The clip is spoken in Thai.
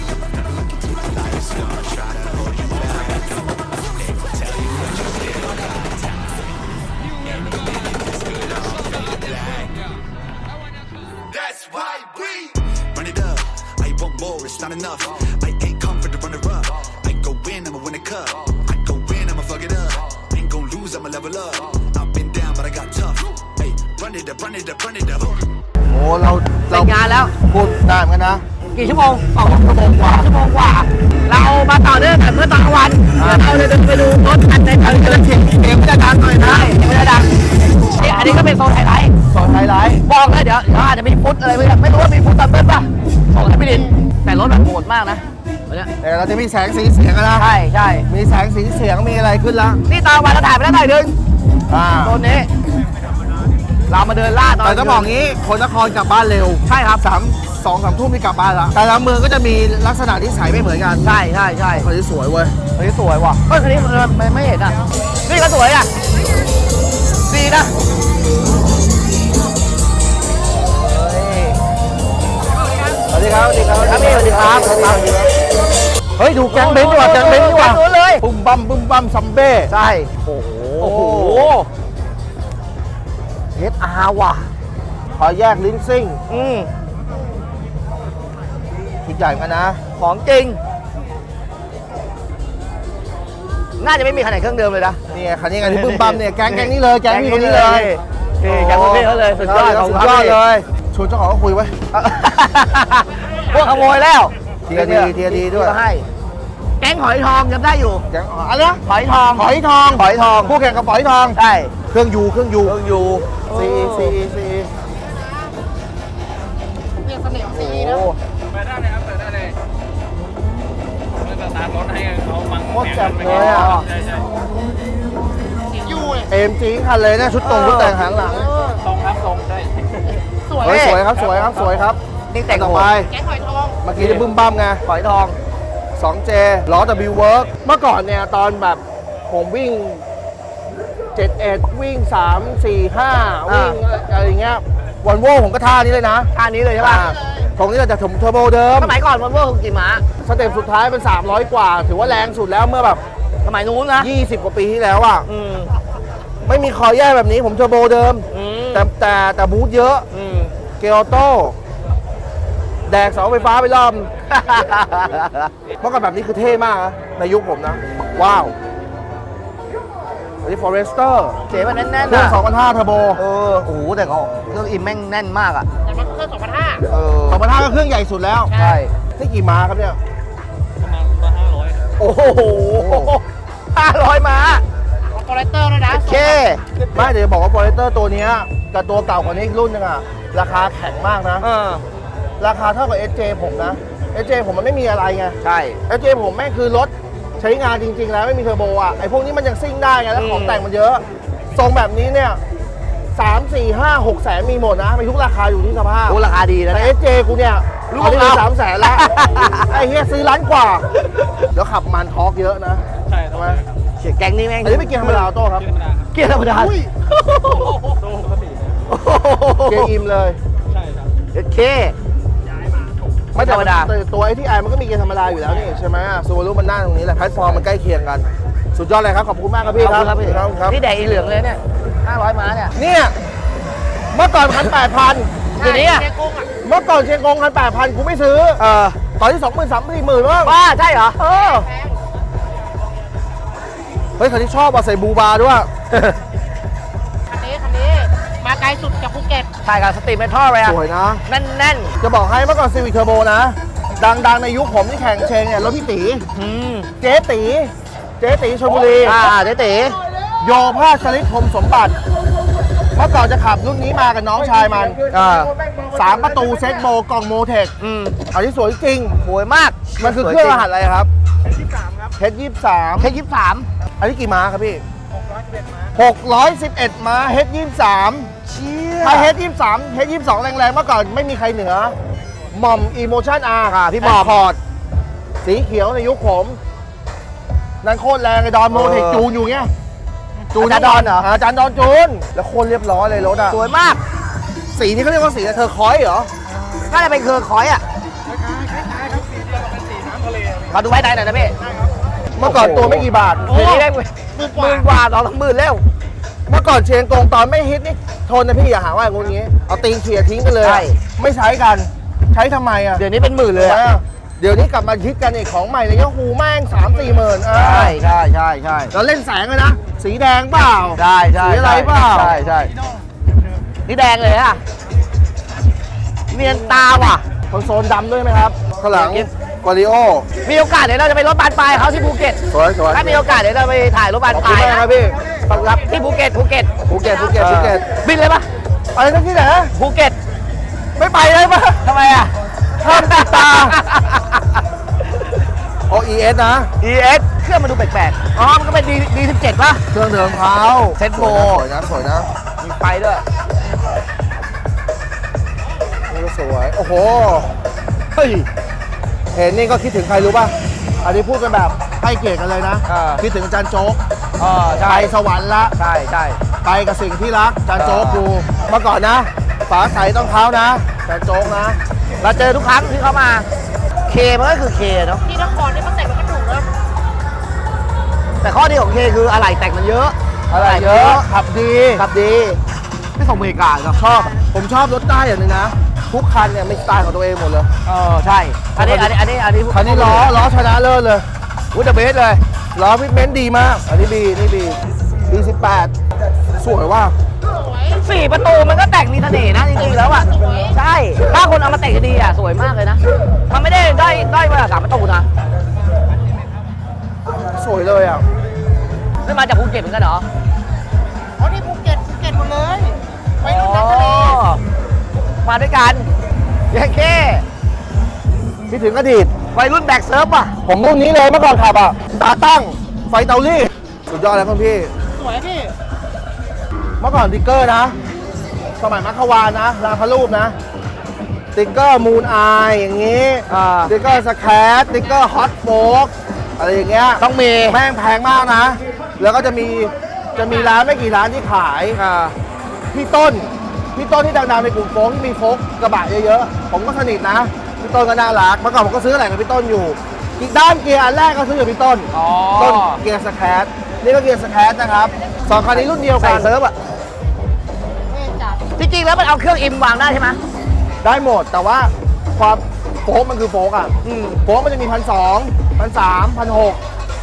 More, it's not enough. I ain't come for the runner up. I go win, I'ma win a cup. I go win, I'ma fuck it up. Ain't gon' lose, I'ma level up. I've been down, but I got tough. Hey, run it up, run it up, run it up. โอ้เราเสร็เราจงานแล้ว พูดนานกันนะ กี่ชั่วโมงสองชั่วโมงกว่าชั่วโมงกว่า เรามาต่อเนื่องกันเมื่อตอนกลางวันเราจะเดินไปดูรถคันในคันเกินเสียงเสียงไม่ได้ดังหน่อยนะไม่ได้ดังนี่อันนี้ก็เป็นโซนไฮไลท์สอนไฮไลท์บอกเลยเดี๋ยวเดี๋ยวอาจจะมีฟุตอะไรไม่รู้ไม่รู้ว่ามีฟุตตับเบิ้ลป่ะของให้พี่ดิน แต่รถแบบโหดมากนะวันเนี้ยแต่เราจะมีแสงสีเสียงกันนะใช่ใช่มีแสงสีเสียงมีอะไรขึ้นละนี่ตอนวันเราถ่ายไปแล้วหน่อยนึงอ่าโซนนี้ เรามาเดินล่าตอนแต่ต้องบอกงี้คนนครกลับบ้านเร็วใช่ครับสามสองสามทุ่มที่กลับบ้านละแต่ละเมืองก็จะมีลักษณะนิสัยไม่เหมือนกันใช่ใช่ใช่คนที่สวยเว้ยเฮ้ยสวยว่ะเฮ้ยคันนี้เออไม่ไม่เห็นอะนี่ก็สวยอะดีนะ วัสดีครับสวัสดีครับครับพี่สวัสดีครับสวัสดีครับเฮ้ยดูแก๊งเบนซ์ดีกว่าแก๊งเบนซ์ดีกว่าแก๊งนู้นเลยบุ้มบัมบุ้มบัมซัมเบ้ใช่โอ้โหโอ้โหเฮดอาว่ะขอแยกลิ้นซิ่ง อืมชุดใหญ่เหมือนกันนะ ของจริง น่าจะไม่มีคันไหนเครื่องเดิมเลยนะนี่ไงคันนี้กันที่บึ้มบัมเนี่ยแก๊งแก๊งนี้เลยแก๊งนี้คนนี้เลยนี่แก๊งพวกพี่เขาเลยสุดยอดขอบสุคุณดคยรับอดเลย ชวนเจ้าของก็คุยไว้ พวกขโมยแล้วเทียดีเทียดีด้วยก็ให้แก๊งหอยทองจำได้อยู่ แก๊งอ๋ออะไรนะหอยทองหอยทองหอยทอง คู่แข่งกับหอยทอง ใช่เครื่องยูเครื่องยูเครื่องยูซีซีซีเนี่ยเสน่ห์ซีนะโอ้เปิดได้เลยครับเปิดได้เลยเมื่อสตาร์ทรถให้เขาฟังโคตรแจ่มเลยอะใช่ใช่ยูเนี่ยเอ็มจีคันเลยนะชุดตรงชุดแต่งหางหลังเออตรงครับตรงได้ส วยเฮ้ยสวยครับสวยครับสวยครับนี่แต่งต่อโหไปดแก๊งหอยทองเมื่อกี้ที่บึ้มบ้ามไงหอยทอง 2J ล้อ W Work เมื่อก่อนเนี่ยตอนแบบผมวิ่ง 71 วิ่ง 3 4 5 วิ่งอะไรอย่างเงี้ยวอลโว่ผมก็ท่านี้เลยนะ ท่านี้เลยใช่ป่ะอ่าตรงนี้เราจะถุงเทอร์โบเดิม สมัยก่อนวอลโว่คือกี่ม้าสเต็ปสุดท้ายเป็น 300 กว่า ถือว่าแรงสุดแล้วเมื่อแบบสมัยนู้นนะ 20 กว่าปีที่แล้วอะอืมไม่มีคอแย่แบบนี้ผมเทอร์โบเดิมอืมแต่แต่แต่บูทเยอะอืม เกียร์ออโต้แดกเสาไฟฟ้าไปรอบเมื่อก่อนแบบนี้คือเท่มากนะในยุคผมนะ ว้าว อันนี้ Forester เจ๋มันแน่นเคๆรื่องอะ2,500เทอร์โบ เออโอ้โหแต่ก็เครื่องอิมแม่งแน่นมากอะ แต่มันเครื่อง2,500เออ2,500ก็เครื่องใหญ่สุดแล้ว ใช่นี่กี่ม้าครับเนี่ย ประมาณร้อยห้าร้อยโอ้โหห้าร้อยม้าของฟอเรสเตอร์ด้วยนะเค ไม่เดี๋ยวจะบอกว่า Forester ตัวเนี้ยกับตัวเก่ากว่านี้อีกรุ่นนึงอะ ราคาแข็งมากนะ เออ ราคาเท่ากับ SJ ผมนะ SJ ผมมันไม่มีอะไรไง ใช่ SJ ผมแม่งคือรถใช้งานจริง ๆ แล้วไม่มีเทอร์โบอะไอ้พวกนี้มันยังซิ่งได้ไงแล้วของอืมแต่งมันเยอะ ทรงแบบนี้เนี่ยสามสี่ห้าหกแสนมีหมดนะมีทุกราคาอยู่ที่สภาพโอ้ราคาดีนะแต่เนี่ย SJ กูเนี่ยลูกเอาที่เอา สามแสนละไอ้เฮียซื้อล้านกว่าแล้วขับมันทอร์กเยอะนะใช่ใช่ไหมเฉียแก๊งนี้แม่งอันนี้ไม่เกียร์ธรรมดาออโต้ครับ เกียร์ธรรมดาครับเกียร์ธรรมดาโตปกติ เกียร์อิมเลยใช่ครับเคไม่ธรรมดาแต่ตัวไอที่ไอมันก็มีเกียร์ธรรมดาอยู่แล้วนี่ใช่ไหมซูบารุมันหน้าตรงนี้แหละแพลตฟอร์มมันใกล้เคียงกัน สุดยอดเลยครับ ขอบคุณมากครับพี่ครับขอบคุณครับพี่ครับครับนี่แดกอีเหลืองเลยเนี่ยห้าร้อยม้าเนี่ยเนี่ยเมื่อก่อนพันแปดพันเดี๋ยวนี้อะเจ๊กุ้งอะเมื่อก่อนเชียงกงพันแปดพันกูไม่ซื้อเออตอนที่สองหมื่นสามสี่หมื่นว่างว่าใช่เหรอเออเฮ้ยคันที่ชอบอะใส่บูบาด้วยคันนี้คันนี้มา ไกลสุดจากภูเก็ตถ่ายกับสตรีมเมทัลเลยอะสวยนะ แน่นจะบอกให้เมื่อก่อนซีวิ c เทอร์โบนะ ดังๆ ในยุคผมที่แข่งเชงเนี่ยรถพี่ตีๆอืมเจ๊ตีเจ๊ตีชลบุรี อ่าเจ๊ตีโยภาสชลิตพรหมสมบัติ เมื่อก่อนจะขับรุ่นนี้มากับน้องชายมันอ่าสามประตูเซ็ตโบกล่องโมเทคอืมอันนี้สวยจริง สวยมากมันคือเครื่องรหัสอะไรครับ H23 ครับแค่ยี่สิบสาม H23 อันนี้กี่ม้าครับพี่611ม้า H23 เชี่ยถ้า H23 H22 แรงๆเมื่อก่อนไม่มีใครเหนือหม่อม Emotion R ค่ะพี่หม่อมคอร์ดสีเขียวในยุคผมนั่นโคตรแรงไอ้ดอนโมเทคเออจูนอยู่เงี้ยอาจารย์ดอนเหรออาจารย์ดอนจูนแล้วโคตรเรียบร้อยเลยรถอะสวยมาก สีที่เขาเรียกว่าสีอะไรเธอคอยเหรอน่าจะเป็นเครือคอยอะมาดูไว้ไหนหน่อยนะพี่เมื่อก่อนตัวไม่กี่บาทเดี๋ยวนี้แม่งหมื่นกว่าสองสามหมื่นแล้ว เมื่อก่อนเชียงกงตอนไม่ฮิตนี่โทนนะพี่อย่าหาว่าอย่างงี้ เอาตีนเขี่ยทิ้งกันเลยใช่ ไม่ใช้กัน ใช้ทำไมอะเดี๋ยวนี้เป็นหมื่นเลยทำไมอะอะเดี๋ยวนี้กลับมาฮิตกันอีกของใหม่ในยหูแม่งสามสี่หมื่นอะใช่ใช่ใช่ใช่แล้วเล่นแสงเลยนะ สีแดงเปล่า ใช่ใช่สีอะไรเปล่า ใช่ใช่นี่แดงเลยอะเนียนตาว่ะ คอนโซลดำด้วยไหมครับข้างหลังเก็บกวาริโอมีโอกาสเดี๋ยวเราจะไปรถบานปลายเขาที่ภูเก็ต สวยสวยถ้ามีโอกาสเดี๋ยวเราไปถ่ายรถบานขอบปคุลาณยมากนะ ครับพี่ ขอบคุณครับที่ภูเก็ตภูเก็ตภูเก็ตภูเก็ตภูเก็ตบินเลยปะอะไรทั้งที่ไหนภูเก็ตไม่ไปเลยปะทำไมอะห้ามติดตาโอเอสนะ ES เครื่องมันดูแปลกๆอ๋อ มันก็เป็น D D17 ป่ะ เครื่องเดิมเท้าเซ็ตโบสวยนะสวยนะมีไฟด้วยนี่ก็สวย โอ้โห เฮ้ย เห็นนี่ก็คิดถึงใครรู้ป่ะ อันนี้พูดกันแบบให้เกียรติกันเลยนะอ่าคิดถึงอาจารย์โจ๊กอ๋อไปใช่สวรรค์ละ ใช่ใช่ ไปกับสิ่งที่รักอาจารย์โจ๊กอ่าดูเมื่อก่อนนะ ฝาใสต้องเท้านะอาจารย์โจ๊กนะ เราเจอทุกครั้งที่เขามา K มันก็คือ K เนาะ ที่นครนี่เขาแต่งมันก็ถูกแล้วแต่ข้อดีของ K คืออะไรแต่งมันเยอะอะไรเยอะ ขับดี ขับดี ไม่ส่งอเมริกาครับชอบ ผมชอบรถใต้อย่างหนึงนะ ทุกคันเนี่ยมีสไตล์ของตัวเองหมดเลย เออใช่ อันนี้อันนี้อันนี้อันนี้คันนี้ล้อล้อชนะเลิศเลยวุ้ดเบสเลยล้อฟิตเมนต์ดีมาก อันนี้บีนี่บีบีสิบแปดสวยว่าสวยสี่ประตูมันก็แต่งมีเสน่ห์นะจริงๆแล้วอะใช่ถ้าคนเอามาแต่งดีอะสวยมากเลยนะมันไม่ได้ได้ได้มาสามประตูนะสวยเลยอะไม่มาจากภูเก็ตเหมือนกันเหรออ๋อที่ภูเก็ตภูเก็ตหมดเลยไปรุ่นนั้นทะเลอ๋อ มาด้วยกันยังแค่คิดถึงอดีตวัยรุ่นแบกเซิร์ฟอะ ผมรุ่นนี้เลยเมื่อก่อนขับอะตาตั้งไฟเตารีดสุดยอดเลยคุณพี่ สวยพี่ เมื่อก่อนติ๊กเกอร์นะ สมัยมัคควานนะรางพระรูปนะ ติ๊กเกอร์มูนอายอย่างงี้อ่าติ๊กเกอร์สแครติ๊กเกอร์ฮอตโฟกอะไรอย่างเงี้ยต้องมีแม่งแพงมากนะ แล้วก็จะมีจะมีร้านไม่กี่ร้านที่ขายอ่าพี่ต้น พี่ต้นที่ดังๆในกลุ่มโฟกที่มีโฟกกระบะเยอะๆ ผมก็สนิทนะ พี่ต้นก็น่ารักเมื่อก่อนผมก็ซื้ออะไรกับพี่ต้นอยู่อีกด้านเกียร์อันแรกก็ซื้อกับพี่ต้น อ๋อ ต้นเกียร์สแครนี่ก็เกียร์สแครนะครับสองคันนี้รุ่นเดียวกัใส่นเซิร์ฟอะจริงๆแล้วมันเอาเครื่องอิมวางได้ใช่ไหมได้หมดแต่ว่าความโฟกมันคือโฟกอะโฟกมันจะมีพันสองพันสามพันหก